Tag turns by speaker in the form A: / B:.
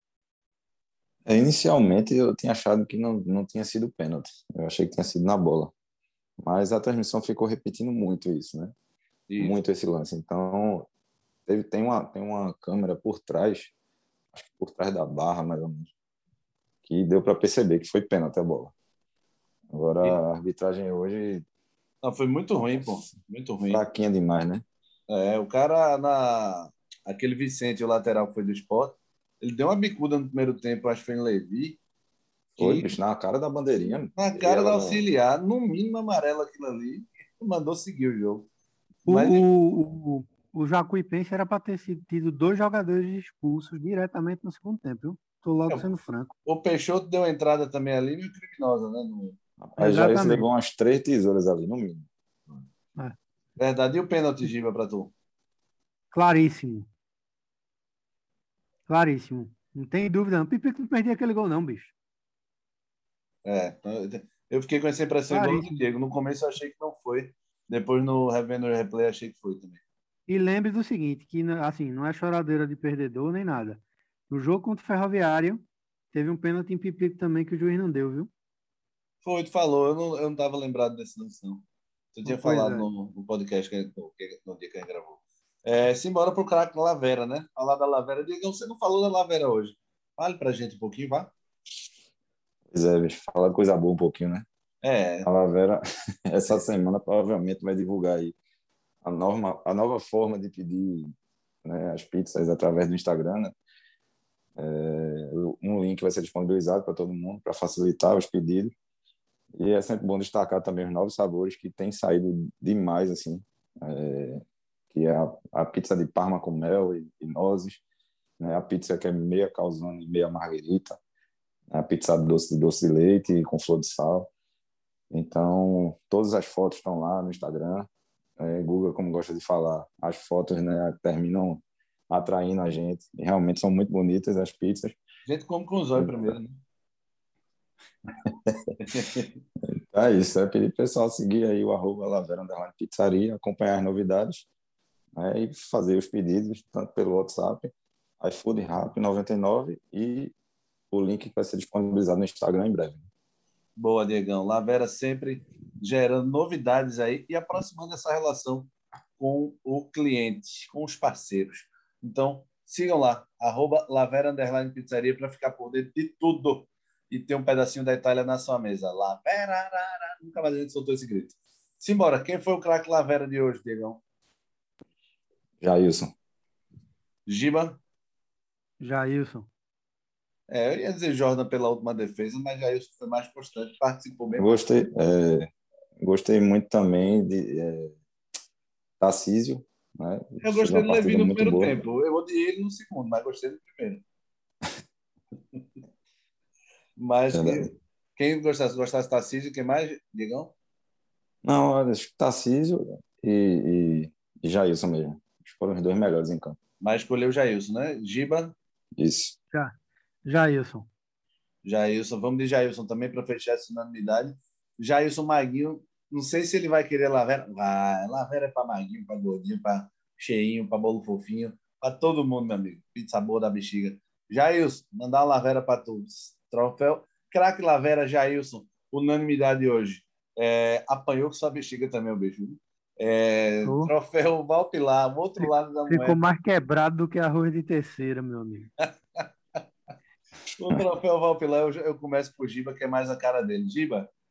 A: É, inicialmente eu tinha achado que não, não tinha sido pênalti. Eu achei que tinha sido na bola. Mas a transmissão ficou repetindo muito isso, né? Isso. Muito esse lance. Então, teve, tem, uma, tem uma câmera por trás, acho que por trás da barra, mais ou menos, que deu para perceber que foi pênalti a bola. Agora, e... a arbitragem hoje
B: não, foi muito ruim, pô. Muito ruim.
A: Fraquinha demais, né?
B: É, o cara, na... aquele Vicente, o lateral que foi do esporte, ele deu uma bicuda no primeiro tempo, acho que foi em Levi.
A: Foi, bicho, na cara da bandeirinha.
B: Na cara do auxiliar, no mínimo amarelo aquilo ali, mandou seguir o jogo.
C: O, Mas... o, o, o Jacuipense era para ter sido, tido dois jogadores expulsos diretamente no segundo tempo, viu? Tô logo é, sendo franco.
B: O Peixoto deu entrada também ali, meio criminosa, né? No,
A: Rapaz, já isso levou umas três tesouras ali, no mínimo.
B: É. Verdade. E o pênalti, Giba, para tu?
C: Claríssimo. Claríssimo. Não tem dúvida. Não. Pipico não perdia aquele gol, não, bicho.
B: É. Eu fiquei com essa impressão igual do Diego. No começo eu achei que não foi. Depois no revendo replay achei que foi também.
C: E lembre do seguinte, que assim, não é choradeira de perdedor nem nada. No jogo contra o Ferroviário, teve um pênalti em Pipico também que o juiz não deu, viu?
B: Foi, tu falou, eu não, eu não tava lembrado desse lance, não. Tu tinha falado é. no, no, podcast que, no, no dia que a gente gravou. É, simbora pro craque Lavera, né? Falar da Lavera. Digam, você não falou da Lavera hoje. Fale pra gente um pouquinho, vá.
A: Pois é, bicho, falar coisa boa um pouquinho, né?
B: É.
A: A Lavera, essa semana, provavelmente vai divulgar aí a, norma, a nova forma de pedir né, as pizzas através do Instagram, né? É, um link vai ser disponibilizado para todo mundo para facilitar os pedidos. E é sempre bom destacar também os novos sabores que têm saído demais, assim, é, que é a, a, pizza de parma com mel e, e nozes, né? a pizza que é meia calzone e meia margarita, a pizza doce de doce de leite com flor de sal. Então, todas as fotos estão lá no Instagram. É, Google, como gosta de falar, as fotos né, terminam atraindo a gente. E realmente são muito bonitas as pizzas.
B: A gente come com os olhos primeiro, né?
A: é isso, é pedir para o pessoal seguir aí o arroba Lavera Underline Pizzaria, acompanhar as novidades né, e fazer os pedidos, tanto pelo WhatsApp, iFood Rap 99 e o link que vai ser disponibilizado no Instagram em breve.
B: Boa, Diegão. Lavera sempre gerando novidades aí e aproximando essa relação com o cliente, com os parceiros. Então, sigam lá, arroba Lavera Underline Pizzaria para ficar por dentro de tudo e ter um pedacinho da Itália na sua mesa. Lavera, nunca mais a gente soltou esse grito. Simbora, quem foi o craque Lavera de hoje, Diegão?
A: Jailson.
B: Giba?
C: Jailson.
B: É, eu ia dizer Jordan pela última defesa, mas Jailson foi mais constante, participou bem.
A: Gostei, é, gostei muito também de é, Tarcísio. Né?
B: Eu gostei do Levi no primeiro boa. tempo. Eu odiei ele no segundo, mas gostei do primeiro. Mas quem, quem gostasse, gostasse de Tarcísio, quem mais, Digão?
A: Não, acho que Tarcísio e, e, e Jailson mesmo. Foram os dois melhores em campo.
B: Mas escolheu Jailson, né? Giba?
A: Isso.
C: Já. Jailson.
B: Jailson. Vamos de Jailson também para fechar essa unanimidade. Jailson Maguinho, não sei se ele vai querer Lavera. Vai, Lavera é para Maguinho, para Gordinho, para Cheinho, para Bolo Fofinho, para todo mundo, meu amigo. Pizza boa da bexiga. Jailson, mandar uma Lavera para todos. Troféu. Craque Lavera Jailson, unanimidade hoje. É, apanhou com sua bexiga também, o beijo. É, oh. Troféu Valpilar, o outro lado da
C: moeda. Ficou mais quebrado do que arroz de terceira, meu amigo.
B: o troféu Valpilar, eu, eu começo por Giba, que é mais a cara dele. Giba,